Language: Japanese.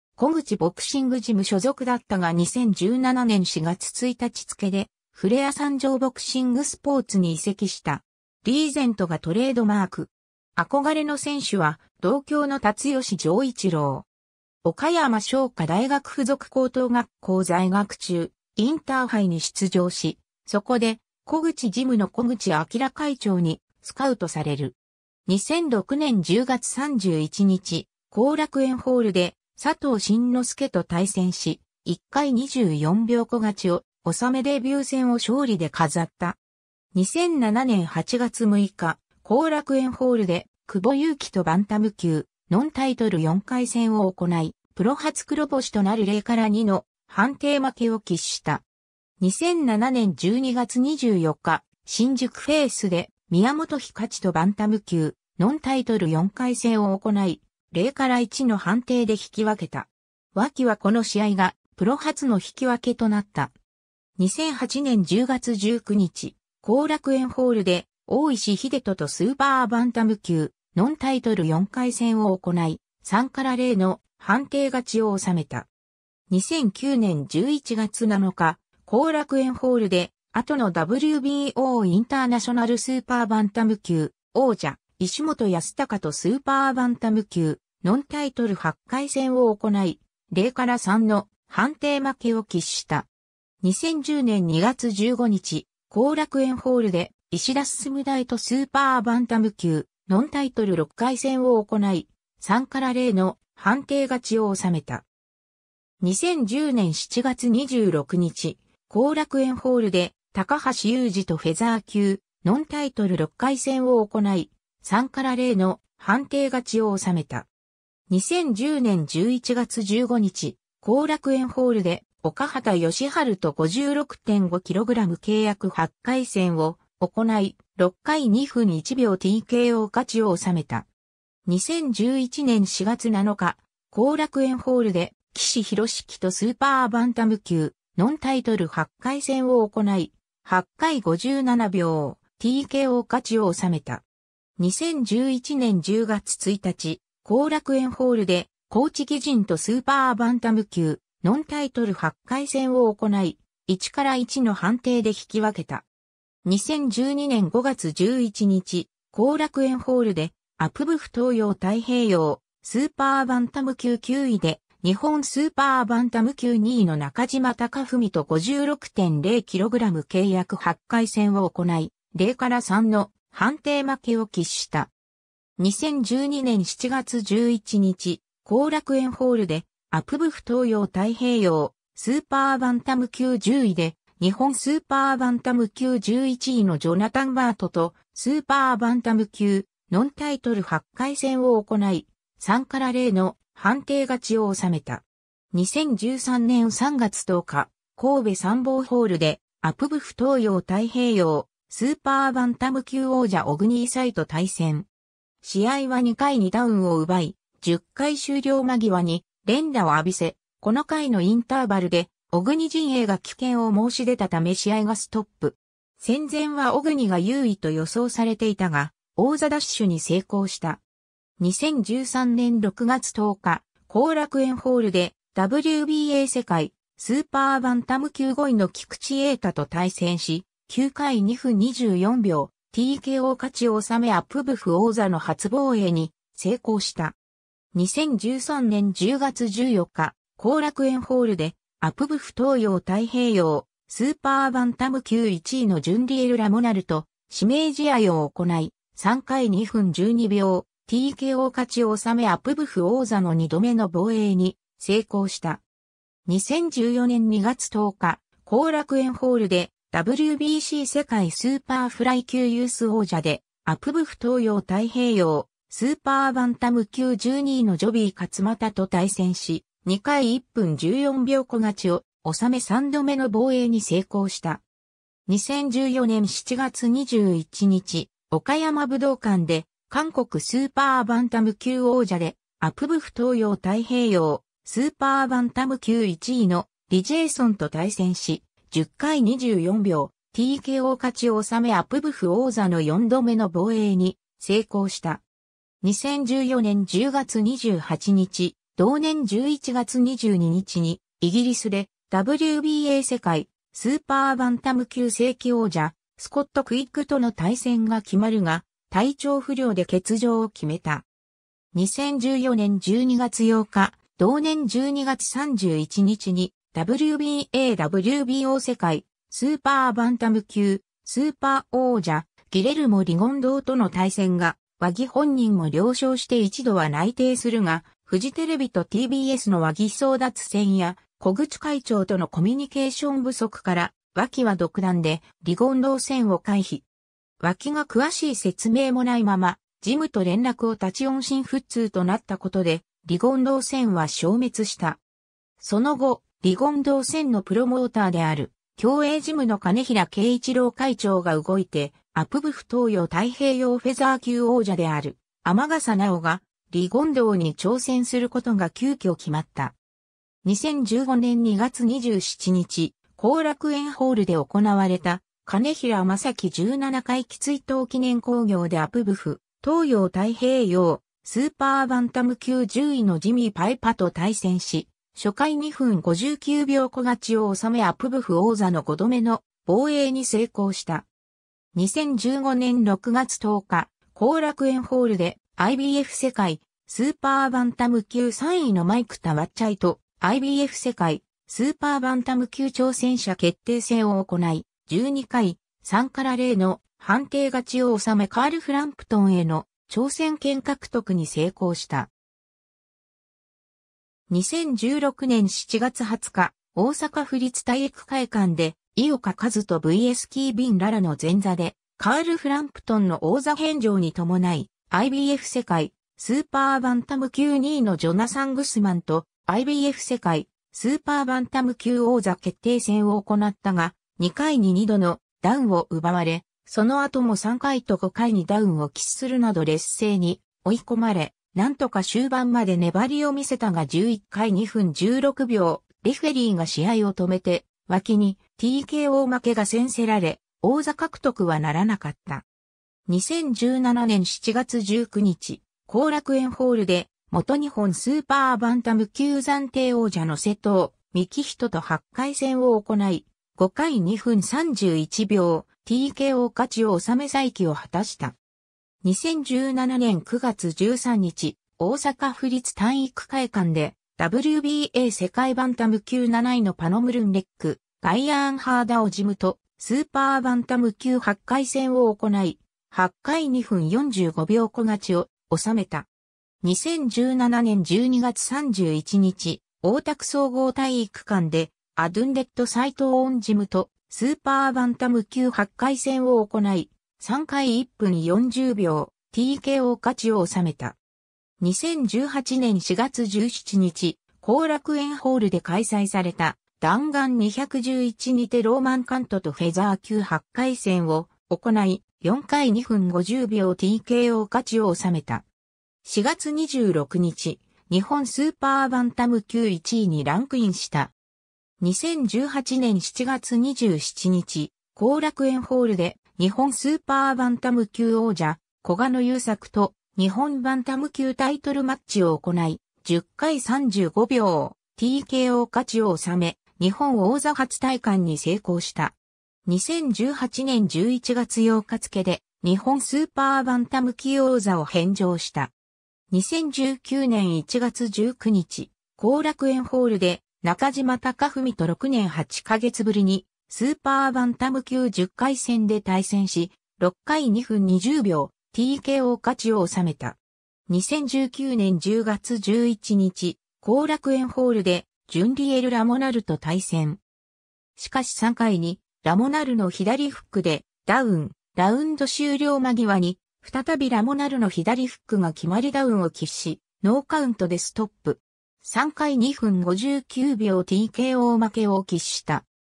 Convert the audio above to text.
小口ボクシングジム所属だったが2017年4月1日付でフレア三条ボクシングスポーツに移籍した。リーゼントがトレードマーク。憧れの選手は同郷の達吉丈一郎。岡山商科大学附属高等学校在学中、インターハイに出場し、そこで小口ジムの小口明会長にスカウトされる。2006年10月31日、後楽園ホールで佐藤慎之介と対戦し、1回24秒小勝ちを収めデビュー戦を勝利で飾った。2007年8月6日、後楽園ホールで久保祐希とバンタム級、ノンタイトル4回戦を行い、プロ初黒星となる0から2の判定負けを喫した。2007年12月24日、新宿フェイスで宮本ひかちとバンタム級、ノンタイトル4回戦を行い、0から1の判定で引き分けた。脇はこの試合がプロ初の引き分けとなった。2008年10月19日、後楽園ホールで大石秀人とスーパーバンタム級、ノンタイトル4回戦を行い、3から0の判定勝ちを収めた。2009年11月7日、後楽園ホールで、後の WBO インターナショナルスーパーバンタム級、王者、石本康隆とスーパーバンタム級、ノンタイトル8回戦を行い、0から3の判定負けを喫した。2010年2月15日、後楽園ホールで石田進大とスーパーバンタム級、ノンタイトル6回戦を行い、3から0の判定勝ちを収めた。2010年7月26日、後楽園ホールで高橋祐二とフェザー級、ノンタイトル6回戦を行い、3から0の判定勝ちを収めた。2010年11月15日、後楽園ホールで岡畑義治と 56.5kg 契約8回戦を行い、6回2分1秒 TKO 勝ちを収めた。2011年4月7日、後楽園ホールで、岸博式とスーパーバンタム級、ノンタイトル8回戦を行い、8回57秒、TKO 勝ちを収めた。2011年10月1日、後楽園ホールで、高知基人とスーパーバンタム級、ノンタイトル8回戦を行い、1から1の判定で引き分けた。2012年5月11日、後楽園ホールで、アプブフ東洋太平洋、スーパーバンタム級9位で、日本スーパーバンタム級2位の中島隆文と 56.0kg 契約8回戦を行い、0から3の判定負けを喫した。2012年7月11日、後楽園ホールで、アプブフ東洋太平洋、スーパーバンタム級10位で、日本スーパーバンタム級11位のジョナタン・バートとスーパーバンタム級ノンタイトル8回戦を行い、3から0の判定勝ちを収めた。2013年3月10日、神戸参謀ホールでアプブフ東洋太平洋スーパーバンタム級王者オグニーサイと対戦。試合は2回にダウンを奪い、10回終了間際に連打を浴びせ、この回のインターバルで小国陣営が危険を申し出たため試合がストップ。戦前は小国が優位と予想されていたが、王座ダッシュに成功した。2013年6月10日、後楽園ホールで WBA 世界スーパーバンタム級5位の菊池瑛太と対戦し、9回2分24秒 TKO 勝ちを収めアップブフ王座の初防衛に成功した。2013年10月14日、後楽園ホールでアプブフ東洋太平洋、スーパーバンタム級1位のジュンリエル・ラモナルと指名試合を行い、3回2分12秒、TKO 勝ちを収めアプブフ王座の2度目の防衛に成功した。2014年2月10日、後楽園ホールで WBC 世界スーパーフライ級ユース王者で、アプブフ東洋太平洋、スーパーバンタム級12位のジョビー勝又と対戦し、2回1分14秒小勝ちを収め3度目の防衛に成功した。2014年7月21日、岡山武道館で韓国スーパーバンタム級王者でアプブフ東洋太平洋スーパーバンタム級1位のリジェイソンと対戦し、10回24秒、TKO 勝ちを収めアプブフ王座の4度目の防衛に成功した。2014年10月28日、同年11月22日に、イギリスで WBA 世界スーパーバンタム級正規王者、スコット・クイックとの対戦が決まるが、体調不良で欠場を決めた。2014年12月8日、同年12月31日に WBA WBO 世界スーパーバンタム級スーパー王者ギレルモ・リゴンドーとの対戦が和議本人も了承して一度は内定するが、フジテレビと TBS の和議争奪戦や小口会長とのコミュニケーション不足から脇は独断でリゴンドー戦を回避。脇が詳しい説明もないまま、ジムと連絡を立ち音信不通となったことで、リゴンドー戦は消滅した。その後、リゴンドー戦のプロモーターである競泳ジムの金平慶一郎会長が動いて、アップブフ東洋太平洋フェザー級王者である、天笠直が、リゴンドーに挑戦することが急遽決まった。2015年2月27日、後楽園ホールで行われた、金平正樹17回期追悼記念工業でアプブフ、東洋太平洋、スーパーバンタム級10位のジミー・パイパと対戦し、初回2分59秒小勝ちを収めアプブフ王座の5度目の防衛に成功した。2015年6月10日、後楽園ホールで IBF 世界スーパーバンタム級3位のマイク・タワッチャイと IBF 世界スーパーバンタム級挑戦者決定戦を行い、12回3から0の判定勝ちを収めカール・フランプトンへの挑戦権獲得に成功した。2016年7月20日、大阪府立体育会館で、井岡和人 VS キービンララの前座で、カール・フランプトンの王座返上に伴い、IBF 世界、スーパーバンタム級2位のジョナサン・グスマンと、IBF 世界、スーパーバンタム級王座決定戦を行ったが、2回に2度のダウンを奪われ、その後も3回と5回にダウンを喫するなど劣勢に追い込まれ、なんとか終盤まで粘りを見せたが11回2分16秒、レフェリーが試合を止めて、脇に TKO 負けが先せられ、王座獲得はならなかった。2017年7月19日、後楽園ホールで、元日本スーパーバンタム級暫定王者の瀬戸、三木人と8回戦を行い、5回2分31秒、TKO 勝ちを収め再起を果たした。2017年9月13日、大阪府立体育会館で WBA 世界バンタム級7位のパノムルンレック、ガイアンハーダオジムとスーパーバンタム級8回戦を行い、8回2分45秒小勝ちを収めた。2017年12月31日、大田区総合体育館でアドゥンレット斎藤オンジムとスーパーバンタム級8回戦を行い、3回1分40秒 TKO 勝ちを収めた。2018年4月17日、後楽園ホールで開催された弾丸211にてローマンカントとフェザー級8回戦を行い、4回2分50秒 TKO 勝ちを収めた。4月26日、日本スーパーバンタム級1位にランクインした。2018年7月27日、後楽園ホールで日本スーパーバンタム級王者、小賀野優作と日本バンタム級タイトルマッチを行い、10回35秒、TKO 勝ちを収め、日本王座初体感に成功した。2018年11月8日付で日本スーパーバンタム級王座を返上した。2019年1月19日、後楽園ホールで中島隆文と6年8ヶ月ぶりにスーパーバンタム級10回戦で対戦し、6回2分20秒 TKO 勝ちを収めた。2019年10月11日、後楽園ホールでジュンリエル・ラモナルと対戦。しかし3回にラモナルの左フックでダウン、ラウンド終了間際に再びラモナルの左フックが決まりダウンを喫し、ノーカウントでストップ。3回2分59秒 TKO 負けを喫した。